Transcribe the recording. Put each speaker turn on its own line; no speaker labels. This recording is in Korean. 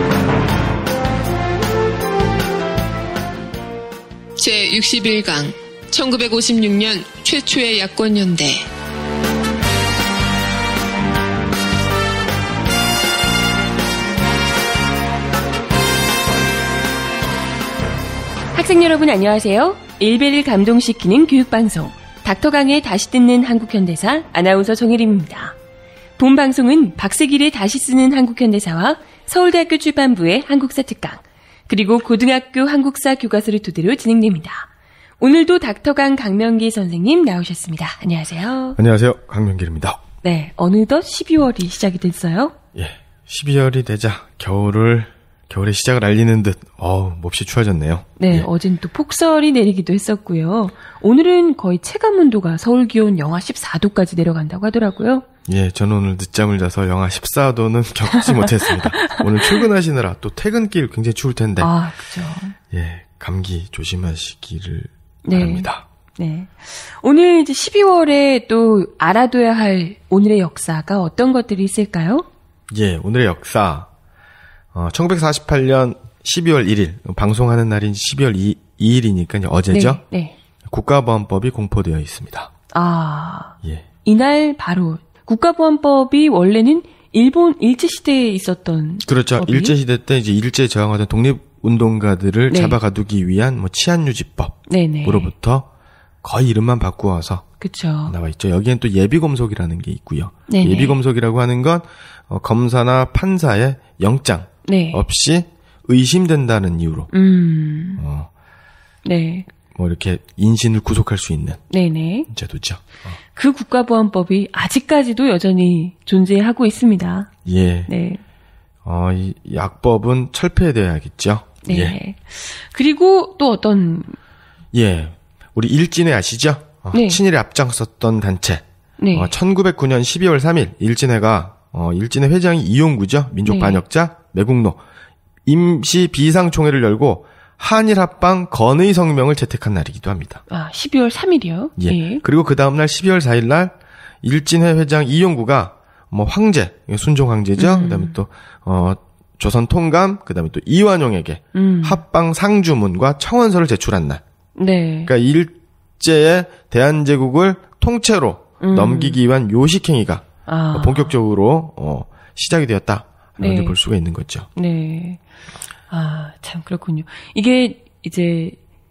제 61강 1956년 최초의 야권연대
학생 여러분 안녕하세요. 일베를 감동시키는 교육방송 닥터강의 다시 듣는 한국현대사 아나운서 정혜림입니다. 본 방송은 박세길의 다시 쓰는 한국현대사와 서울대학교 출판부의 한국사 특강 그리고 고등학교 한국사 교과서를 토대로 진행됩니다. 오늘도 닥터강 강명기 선생님 나오셨습니다. 안녕하세요.
안녕하세요. 강명길입니다.
네, 어느덧 12월이 시작이 됐어요.
예. 12월이 되자 겨울을 겨울의 시작을 알리는 듯 어우, 몹시 추워졌네요.
네,
예.
어젠 또 폭설이 내리기도 했었고요. 오늘은 거의 체감 온도가 서울 기온 영하 14도까지 내려간다고 하더라고요.
예, 저는 오늘 늦잠을 자서 영하 14도는 겪지 못했습니다. 오늘 출근하시느라 또 퇴근길 굉장히 추울 텐데.
아, 그죠.
예, 감기 조심하시기를
네.
바랍니다.
네. 오늘 이제 12월에 또 알아둬야 할 오늘의 역사가 어떤 것들이 있을까요?
예, 오늘의 역사. 어, 1948년 12월 1일 방송하는 날인 12월 2, 2일이니까 이제 어제죠.
네. 네.
국가보안법이 공포되어 있습니다.
아,
예.
이날 바로 국가보안법이 원래는 일본 일제 시대에 있었던
그렇죠.
법이?
일제 시대 때 이제 일제 저항하던 독립 운동가들을
네.
잡아가두기 위한 뭐 치안 유지법
네네.
으로부터 거의 이름만 바꾸어서
그쵸.
나와 있죠. 여기엔 또 예비 검속이라는 게 있고요.
네네.
예비 검속이라고 하는 건 어, 검사나 판사의 영장
네.
없이 의심된다는 이유로
음,
어,
네.
뭐 이렇게 인신을 구속할 수 있는
네네.
제도죠.
그 국가보안법이 아직까지도 여전히 존재하고 있습니다.
예.
네.
어, 이 약법은 철폐돼야겠죠.
네.
예.
그리고 또 어떤,
예. 우리 일진회 아시죠? 어,
네.
친일에 앞장섰던 단체.
네.
어, 1909년 12월 3일 일진회가 어, 일진회 회장이 이용구죠. 민족
네.
반역자 매국노 임시 비상총회를 열고 한일 합방 건의 성명을 채택한 날이기도 합니다.
아, 12월 3일이요?
예. 그리고 그 다음 날 12월 4일 날 일진회 회장 이용구가 뭐 황제, 순종 황제죠.
음.
그다음에 또 어, 조선 통감, 그다음에 또 이완용에게
음.
합방 상주문과 청원서를 제출한 날.
네.
그러니까 일제의 대한제국을 통째로
음.
넘기기 위한 요식행위가
아.
본격적으로 어, 시작이 되었다. 라고
네.
볼 수가 있는 거죠.
네. 아, 참, 그렇군요. 이게, 이제,